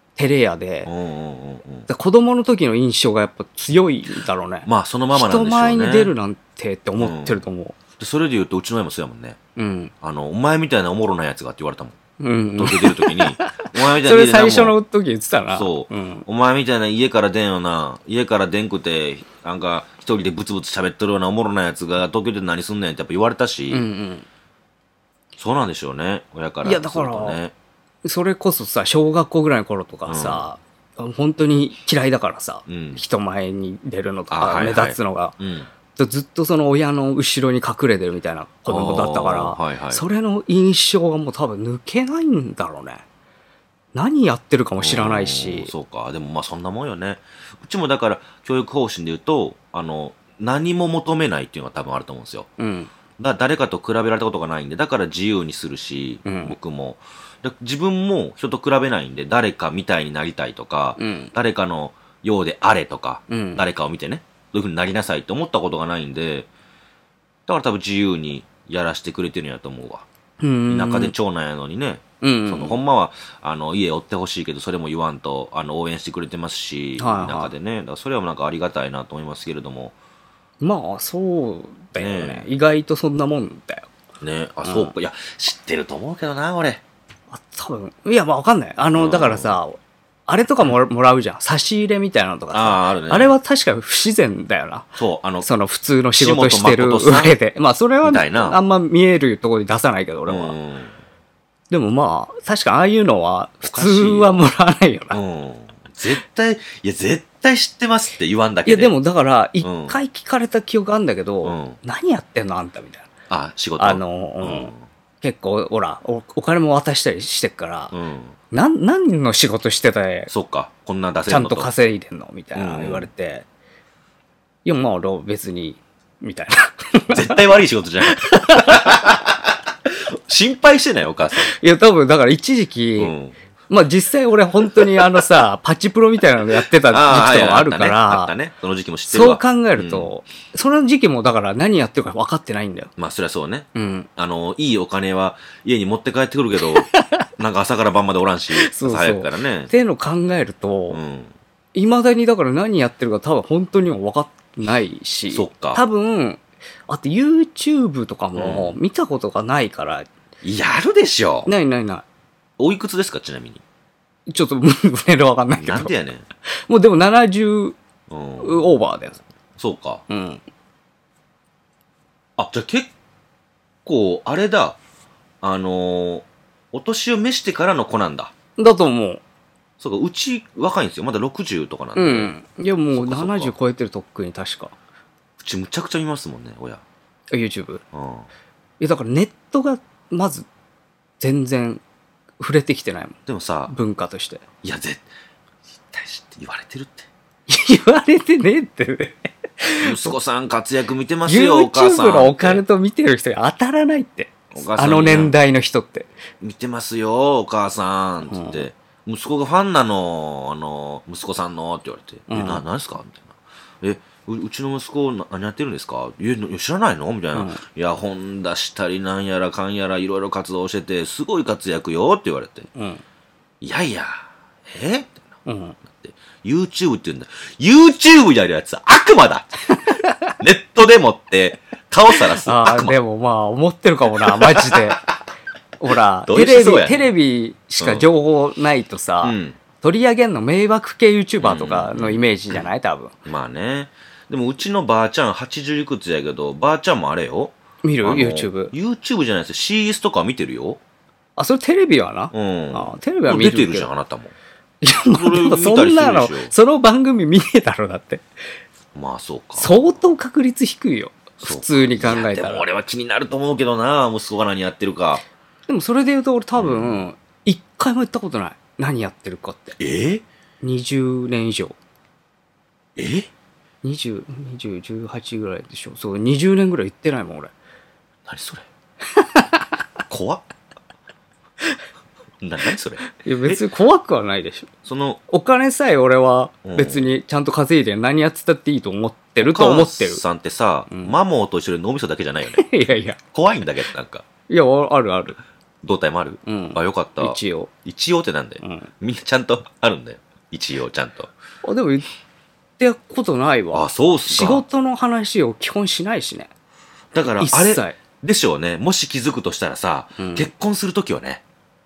テレヤでうん、うんうん。だから子供の時の印象がやっぱ強いんだろうね。まあ、そのままなんでしょうね。人前に出るなんてって思ってると思でそれで言うと、うちの親もそうやもんね。う。うん。あの、お前みたいなおもろなやつがって言われたもん。うん、東京出 るときに、お前みたいなそれ家でな最んも初の時言ってたな。そう、ん。お前みたいな家から出んよな。家から出んくて、なんか、一人でブツブツ喋っとるようなおもろなやつが、東京で何すんねんってやっぱ言われたし、うんそうなんでしょうね。親からいやだからするとね。うん。それこそさ、小学校ぐらいの頃とかさ、本当に嫌いだからさ、うん人前に出るのとあはか、い目はい立つのが、うん。ずっとその親の後ろに隠れてるみたいな子供だったから、あーはいはいそれの印象がもう多分抜けないんだろうね。何やってるかも知らないうんし、そうか。でもまあそんなもんよね。うちもだから、教育方針で言うと、あの、何も求めないっていうのは多分あると思うんですよ。うん。だから誰かと比べられたことがないんで、だから自由にするし、うん僕も。で自分も人と比べないんで、誰かみたいになりたいとか、うん。誰かのようであれとか、うん。誰かを見てね、どういう風になりなさいって思ったことがないんで、だから多分自由にやらせてくれてるんやと思うわ。うん田舎で長男やのにね、うんそのほんまは、あの、家追ってほしいけど、それも言わんと、あの、応援してくれてますし、はいはい田舎でね、だからそれはなんかありがたいなと思いますけれども、まあ、そうだよね。ね意外とそんなもんだよ。ね、あ、んそうか、いや、知ってると思うけどな、俺。あ多分いや、まあ、わかんない。あの、うんだからさ、あれとかもらもらうじゃん。差し入れみたいなのとかさ。ああ、あるね。あれは確かに不自然だよな。そう、あの、その普通の仕事してる岸本誠上で。まあ、それはみたいなあんま見えるところに出さないけど、俺は。うんでもまあ、確かああいうのは、普か通しいよはもらわないよな。いうん。絶対、いや、絶対知ってますって言わんだけや、で。でもだから、一うん回聞かれた記憶あるんだけど、うん何やってんのあんたみたいな。あ、仕事。あ、の、うん結構、ほらお、お金も渡したりしてっから、うん。うん。なん、何の仕事してたやそっか、こんな出せちゃるんのと稼いでんのみたいなうん言われて、いや、まあ俺は別に、みたいな。 絶対悪い仕事じゃ ん。心配してないお母さいや、多分だから一時期、ん。うん。まあ実際俺本当にあの さ、パチプロみたいなのやってた時期とかもあるかはら、いあったね。あったねその時期も知ってるそうわ。考えると、その時期もだから何やってるか分かってないんだよ。まあ、そりゃそうね。うん。あの、いいお金は家に持って帰ってくるけど、 なんか朝から晩までおらんし、そうそう朝早くからねっ。ていうのを考えるとう、ん。いま、だにだから何やってるか多分本当にも分かってないし、そっか多分、あと YouTube とかも見たことがないから、やるでしょ。ないないなおいくつですか、ちなみに。い。ちょっと、年齢わかんないけど。なんでやねん。もうでも70うん。オーバーだよ。そうか。うん。あ、じゃあ結構、あれだ。あのーお年を召してからの子なんだ。だと思う。そうか、うち若いんですよ。まだ60とかなんで。う。うんいやもうそっかそっか70超えてるとっくに確か。ちむちゃくちゃ見ますもんね、親。 YouTube。いうん。やだからネットがまず全然触れてきてないもでもさん。、文化として。 いや、絶絶対返しって言われてるって。言われてねえってね。息子さん活躍見てますよ、お母 YouTube さん。のオカルト見てる人に当たらないってお。母さんあの年代の人って。見てますよ、お母さん。つって、息子がファンなの、あの、息子さんの、って言われて。うんえ、な、何ですかみたいな。え、ううちの息子な何やってるんですかえ、ないや知らないのみたいな。うんいや、本出したりなんやらかんやらいろいろ活動してて、すごい活躍よって言われて。うん。いやいや、えみたいうな。ん。 YouTube って言うんだ。YouTube やるやつは悪 魔だネットでもって倒さらすあ悪あ、魔。でもまあ、思ってるかも な、マジで。ほら、どういテう思レ想ビ、やねんテレビしか情報ないとさ、うん。取り上げんの迷惑系 YouTuber とかのイメージじゃない多分。まあね。でもうちのばあちゃん80いくつやけど、ばあちゃんもあれよ。見るあの ?YouTube。 YouTube じゃないですよ。CS とかは見てるよ。あ、それテレビはな。うん。あテレビはもう見る出けどてるじゃん、あなたも。いや、まあ、それでも見そたりんするでしなょの、その番組見ねえだろ、だって。まあそうか。相当確率低いよ。そう普通に考いやえでたもら。俺は気になると思うけどな、息子が何やってるか。でもそれで言うと俺多分、一回も言ったことない。何やってるかって。え20年以上。え20、20、18ぐらいでしょ。そう、20年ぐらい言ってないもん、俺。何 それ怖っ。な、何それいや、別に怖くはないでしょ。その、お金さえ俺は別にちゃんと稼いで何やってたっていいと思ってると思ってるお母。さんってさ、うんマモーと一緒で脳みそだけじゃないよ ね。いやいや。怖いんだけど、なんか。いや、あるある。胴体もある、うんあ、よかった。一応。一応ってなんだよ、うんみんなちゃんとあるんだよ。一応、ちゃんと。あ、でも言ったことないわ。あ、そうっすか。仕事の話を基本しないしね。だから、一あれ、切。でしょうね。もし気づくとしたらさ、うん結婚するときはね、